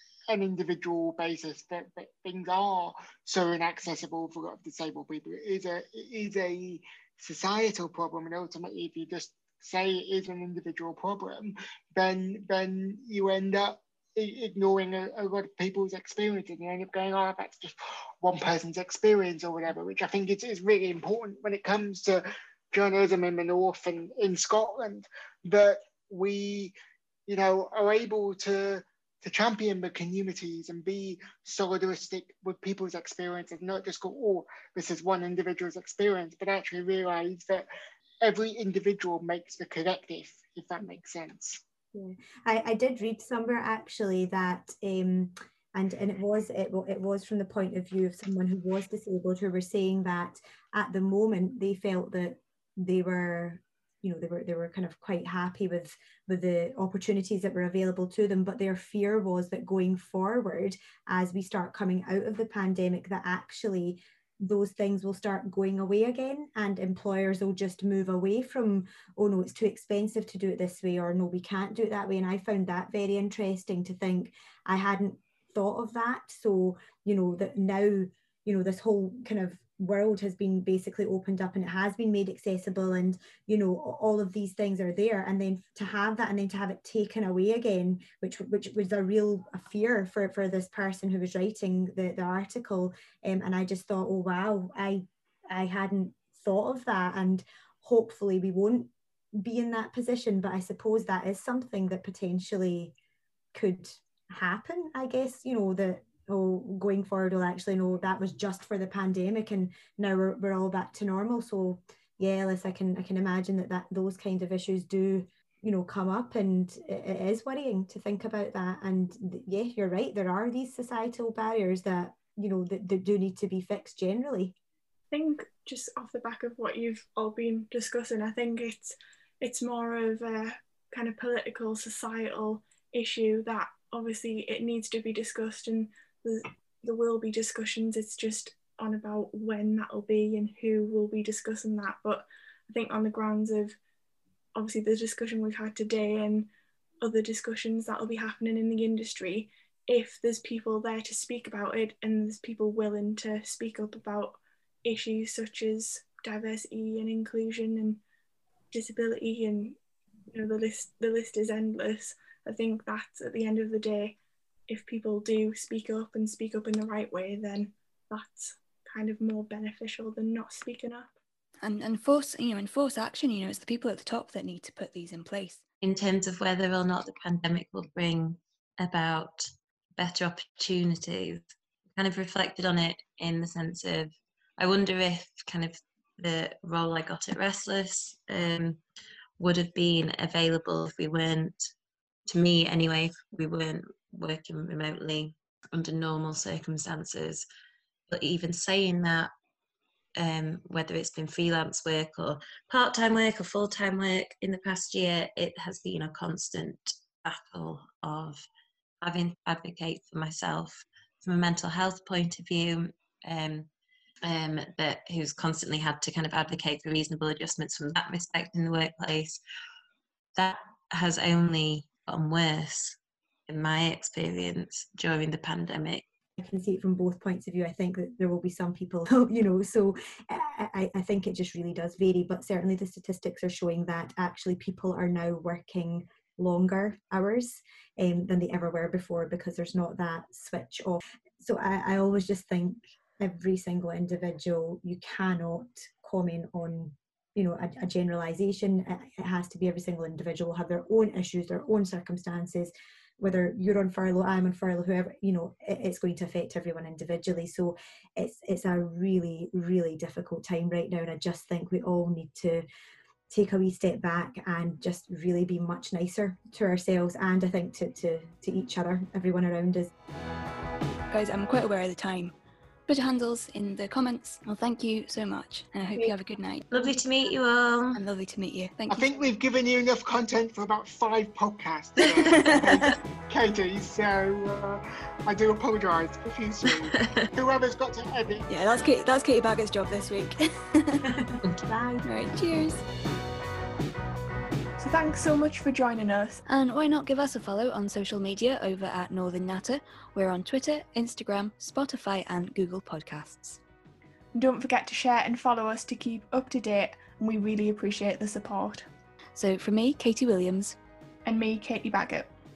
an individual basis that, things are so inaccessible for disabled people. It is a, it is a societal problem and ultimately if you just say it is an individual problem then then you end up ignoring a, a lot of people's experiences and you end up going oh that's just one person's experience or whatever which i think is, is really important when it comes to journalism in the north and in scotland that we you know are able to to champion the communities and be solidaristic with people's experiences, not just go, oh, this is one individual's experience, but actually realize that every individual makes the collective, if that makes sense. Yeah, I, I did read somewhere actually that um, and and it was it, it was from the point of view of someone who was disabled who were saying that at the moment they felt that they were you know they were they were kind of quite happy with with the opportunities that were available to them. But their fear was that going forward as we start coming out of the pandemic that actually those things will start going away again and employers will just move away from oh no it's too expensive to do it this way or no we can't do it that way. And i found that very interesting to think i hadn't thought of that. So you know that now you know this whole kind of world has been basically opened up and it has been made accessible and you know all of these things are there. And then to have that and then to have it taken away again which which was a real a fear for for this person who was writing the the article. Um, and i just thought oh wow i i hadn't thought of that. And hopefully we won't be in that position. But i suppose that is something that potentially could happen i guess you know that oh, going forward, we'll actually know that was just for the pandemic, and now we're, we're all back to normal. So yeah, Alice, I can I can imagine that that those kind of issues do you know come up, and it, it is worrying to think about that. And yeah, you're right. There are these societal barriers that you know that, that do need to be fixed generally. I think just off the back of what you've all been discussing, I think it's it's more of a kind of political societal issue that obviously it needs to be discussed and there will be discussions. It's just on about when that'll be and who will be discussing that. But I think on the grounds of obviously the discussion we've had today and other discussions that'll be happening in the industry, if there's people there to speak about it and there's people willing to speak up about issues such as diversity and inclusion and disability and you know the list the list is endless. I think that's at the end of the day if people do speak up and speak up in the right way, then that's kind of more beneficial than not speaking up. And and force you know enforce action. You know, it's the people at the top that need to put these in place. In terms of whether or not the pandemic will bring about better opportunities. Kind of reflected on it in the sense of, I wonder if kind of the role I got at Restless um, would have been available if we weren't, to me anyway, if we weren't working remotely under normal circumstances. But even saying that, um, whether it's been freelance work or part time work or full time work in the past year, it has been a constant battle of having to advocate for myself from a mental health point of view. Um, um, but who's constantly had to kind of advocate for reasonable adjustments from that respect in the workplace. That has only gotten worse in my experience during the pandemic. I can see it from both points of view. I think that there will be some people, you know, so I, I think it just really does vary. But certainly the statistics are showing that actually people are now working longer hours um, than they ever were before because there's not that switch off. So I, I always just think every single individual, you cannot comment on you know a, a generalization it has to be every single individual will have their own issues their own circumstances whether you're on furlough, I'm on furlough, whoever, you know, it, it's going to affect everyone individually. So it's it's a really, really difficult time right now. And I just think we all need to take a wee step back and just really be much nicer to ourselves and I think to, to, to each other, everyone around us. Guys, I'm quite aware of the time. Put your handles in the comments. Well, thank you so much, and I hope you have a good night. Lovely to meet you all. And lovely to meet you. Thank you. I you. think we've given you enough content for about five podcasts, uh, Katie. So uh, I do apologise profusely. Whoever's got to edit. Yeah, that's Kate, that's Katie Baggett's job this week. Bye. right, cheers. Thanks so much for joining us. And why not give us a follow on social media over at Northern Natter? We're on Twitter, Instagram, Spotify, and Google Podcasts. Don't forget to share and follow us to keep up to date, and we really appreciate the support. So, for me, Katie Williams, And me, Katie Baggett.